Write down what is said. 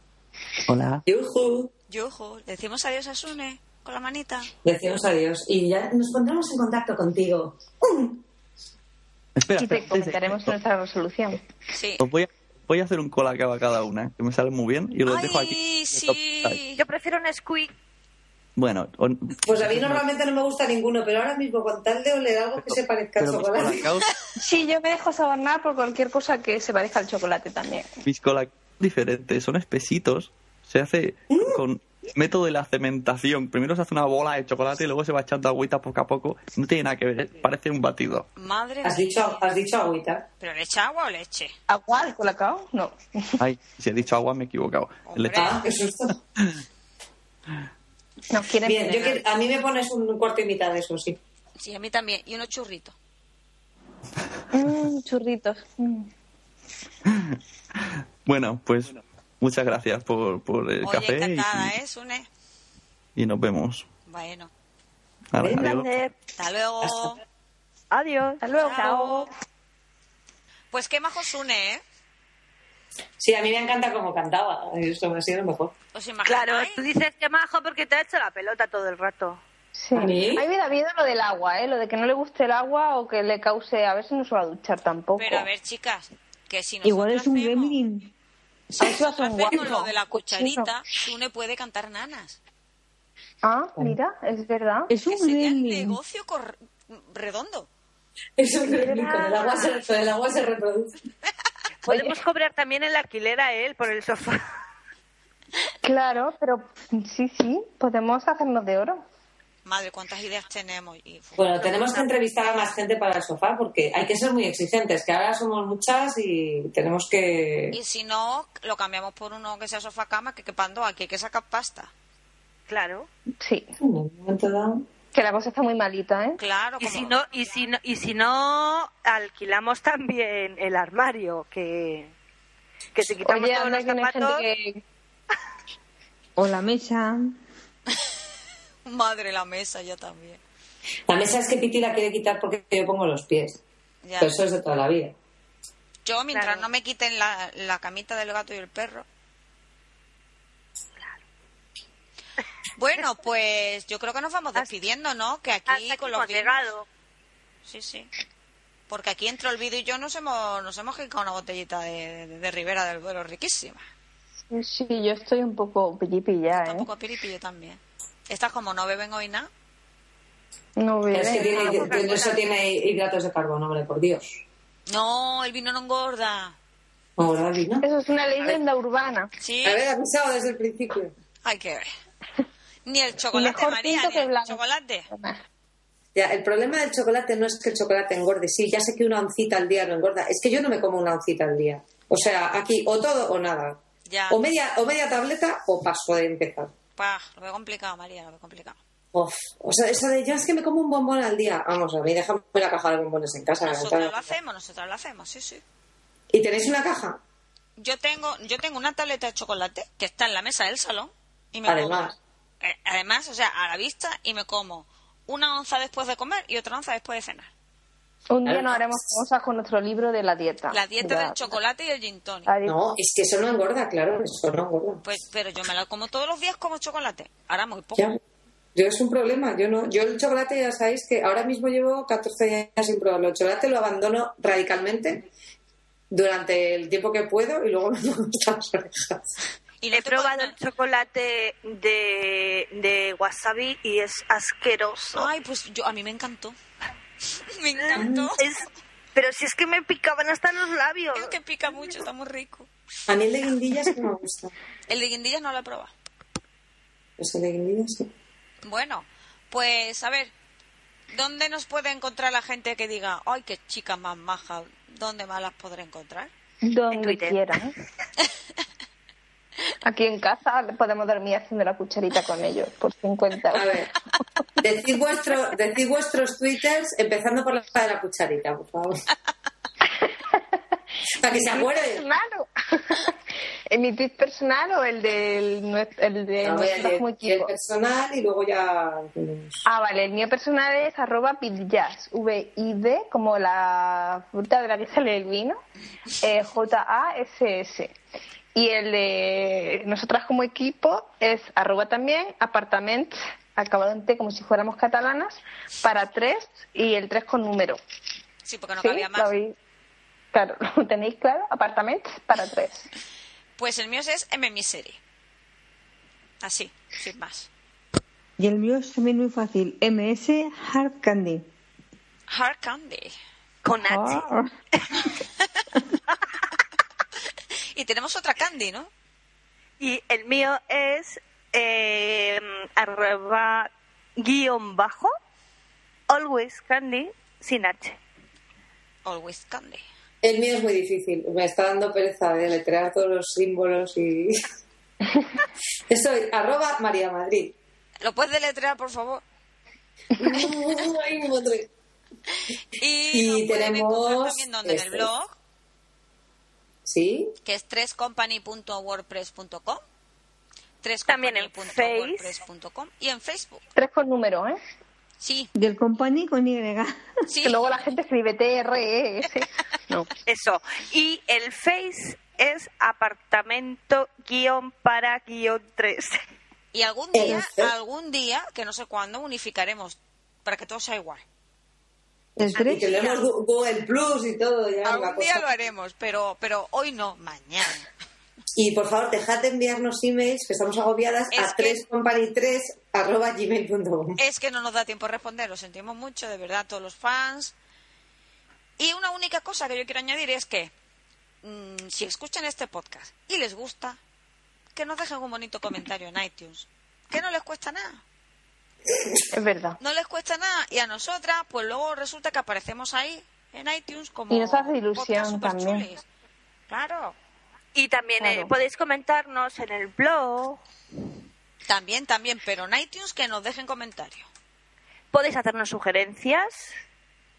Hola. Yujú. Yujo. Le decimos adiós a Sune con la manita. Decimos adiós y ya nos pondremos en contacto contigo. Espera, Y espera, te comentaremos nuestra resolución. Sí. os voy a, voy a hacer un colacao a cada una, que me sale muy bien, y los dejo aquí. Ay, sí. Yo prefiero un squeak. Bueno, on- Pues a mí normalmente no me gusta ninguno, pero ahora mismo con tal de oler algo que se parezca a pero mis chocolate. colacaos, Sí, yo me dejo sobornar por cualquier cosa que se parezca al chocolate también. mis colacaos diferentes, son espesitos, se hace con método de la cementación. Primero se hace una bola de chocolate y luego se va echando agüita poco a poco. No tiene nada que ver, eh, parece un batido. Madre ¿Has mía. dicho, has dicho agüita. ¿Pero leche agua o leche? ¿Agua al colacao? No. Ay, si he dicho agua me he equivocado. Hombre. Leche- Ah, qué susto. Nos quieren Bien, yo envenenar. que- a mí me pones un cuarto y mitad de eso, sí. Sí, a mí también. Y unos churritos. ah. Mm, churritos. Mm. Bueno, pues muchas gracias por, por el Oye, café y- encantada, ¿eh, Sune? y, nos vemos. Bueno. Ahora, Un adiós. Placer. Hasta luego. Adiós. Hasta luego. Chao. Pues qué majo Sune, ¿eh? Sí, a mí me encanta cómo cantaba. Eso me ha sido lo mejor. ¿Os Claro, imagináis? tú dices que majo porque te ha hecho la pelota todo el rato. Sí. ¿A A mí? mí me da miedo lo del agua, ¿eh? Lo de que no le guste el agua o que le cause... A ver si no se va a duchar tampoco. Pero a ver, chicas, que si nosotros Igual es un Ah, gremlin. eso es un hacemos guapo, lo de la cucharita, cochino. Sune puede cantar nanas. Ah, mira, es verdad. Es un Que sería el gremlin. negocio cor- redondo. Eso es rico. Con el agua se, con el agua se reproduce. Podemos cobrar también el alquiler a él por el sofá. Claro, pero sí, sí, podemos hacernos de oro. Madre, cuántas ideas tenemos. Y, Bueno, tenemos que entrevistar a más gente para el sofá porque hay que ser muy exigentes, que ahora somos muchas y tenemos que... y si no, lo cambiamos por uno que sea sofá cama, que quepan dos, aquí hay que sacar pasta. Claro. Sí, En un momento dado- que la cosa está muy malita, ¿eh? Claro, Y como- si no, y si no, y si no alquilamos también el armario que que si quitamos Oye, todos anda los que no hay zapatos, gente que... O la mesa. madre la mesa, yo también. La mesa es que Piti la quiere quitar porque yo pongo los pies. Ya. Pero eso es de toda la vida. Yo, mientras Claro. no me quiten la, la camita del gato y el perro. Bueno, pues yo creo que nos vamos despidiendo, ¿no? Que hasta aquí aquí con hemos los vinos- llegado. Sí, sí. Porque aquí entre Olvido y yo nos hemos, nos hemos quitado una botellita de, de, Rivera del Duero riquísima. Sí, sí, yo estoy un poco pillipi ya, ¿eh? Tampoco a Piripi yo también. Estas como no beben hoy nada. No Pero es que bebes. tiene, poca tiene- eso cosa. tiene hidratos de carbono, hombre, por Dios. No, el vino no engorda. Ahora vino. Eso es una leyenda urbana. Sí, Haber avisado desde el principio. hay que ver. Ni el chocolate, Mejor María, tinto ni que el blanco. chocolate. Ya, el problema del chocolate no es que el chocolate engorde. Sí, ya sé que una oncita al día no engorda. Es que yo no me como una oncita al día. O sea, aquí o todo o nada. Ya. O media, o media tableta o paso de empezar. Pah, lo veo complicado, María, lo veo complicado. Uf, o sea, eso de yo es que me como un bombón al día. Vamos, a mí déjame la caja de bombones en casa. Nosotras ¿sabes? lo hacemos, nosotras lo hacemos, sí, sí. ¿Y tenéis una caja? Yo tengo, yo tengo una tableta de chocolate que está en la mesa del salón y me Además. como, eh, además, o sea, a la vista y me como una onza después de comer y otra onza después de cenar. Un día nos haremos cosas con nuestro libro de la dieta. La dieta Ah, Ya. Ah. del chocolate y el gin tonic. La dieta. No, es que eso no engorda, claro, eso no engorda. Pues, pero yo me la como todos los días como chocolate. Ahora muy poco. Ya. Yo es un problema. Yo no, yo el chocolate ya sabéis que ahora mismo llevo 14 años sin probarlo. El chocolate lo abandono radicalmente durante el tiempo que puedo y luego me pongo las orejas. Y no He te puedo- probado el chocolate de, de wasabi y es asqueroso. Ay, pues yo, a mí me encantó. me encantó. Es- pero si es que me picaban hasta los labios. Es que pica mucho, está muy rico. A mí el de guindillas no me gusta. El de guindillas no lo he probado. Ese de guindillas sí. Bueno, pues a ver, ¿dónde nos puede encontrar la gente que diga, ay, qué chica más maja? ¿Dónde más las podré encontrar? En Donde Twitter. quieran. Aquí en casa podemos dormir haciendo la cucharita con ellos por 50 A ver, decid, vuestro, decid vuestros twitters empezando por la de la cucharita, por favor. Para que se acuerden. Claro. ¿En mi tweet personal o el del nue- el pues de Ahora voy a nosotros leer como el equipo? personal y luego ya. Ah, vale, el mío personal es arroba vidjazz, V-I-D, como la fruta de la que sale el vino, eh, J-A-S-S. Y el de nosotras como equipo es arroba también apartament, acabado en T como si fuéramos catalanas, para tres y el tres con número. Sí, porque no ¿Sí? cabía ¿Lo más. habéis- Claro, ¿lo tenéis claro? Apartament para tres. Pues el mío es M Misery. Así, sin más. Y el mío es también muy fácil. MS Hard Candy. Hard Candy. Con H. Ah. Y tenemos otra Candy, ¿no? Y el mío es eh, arroba guión bajo always candy sin H. Always Candy. El mío es muy difícil. Me está dando pereza de letrear todos los símbolos y. Yo soy arroba María Madrid. ¿Lo puedes deletrear, por favor? Ay, me encontré. Y Y, nos pueden encontrar tenemos también donde en el este. blog, ¿Sí? que es trescompany.wordpress.com. También en trescompany.wordpress.com y en Facebook. Tres con número, ¿eh? Sí, Y el company con Y. sí. Que luego la gente escribe T-R-E-S. No. Eso. Y el face es apartamento guión para guión 3. Y algún día, Eso. algún día, que no sé cuándo, unificaremos para que todo sea igual. El Y 3. tenemos Gu- Google Plus y todo. Ya, la Algún día cosa. lo haremos, pero, pero hoy no, mañana. Y por favor, dejad de enviarnos emails, que estamos agobiadas, Es a que- 3company3 arroba gmail.com. Es que no nos da tiempo a responder, lo sentimos mucho, de verdad, todos los fans. Y una única cosa que yo quiero añadir es que mm, si escuchan este podcast y les gusta, que nos dejen un bonito comentario en iTunes, que no les cuesta nada. Es verdad. No les cuesta nada y a nosotras, pues luego resulta que aparecemos ahí en iTunes como Y nos hace ilusión podcast superchulis. también. Claro. Y también eh, Claro. podéis comentarnos en el blog. También, también, pero en iTunes que nos dejen comentario. Podéis hacernos sugerencias.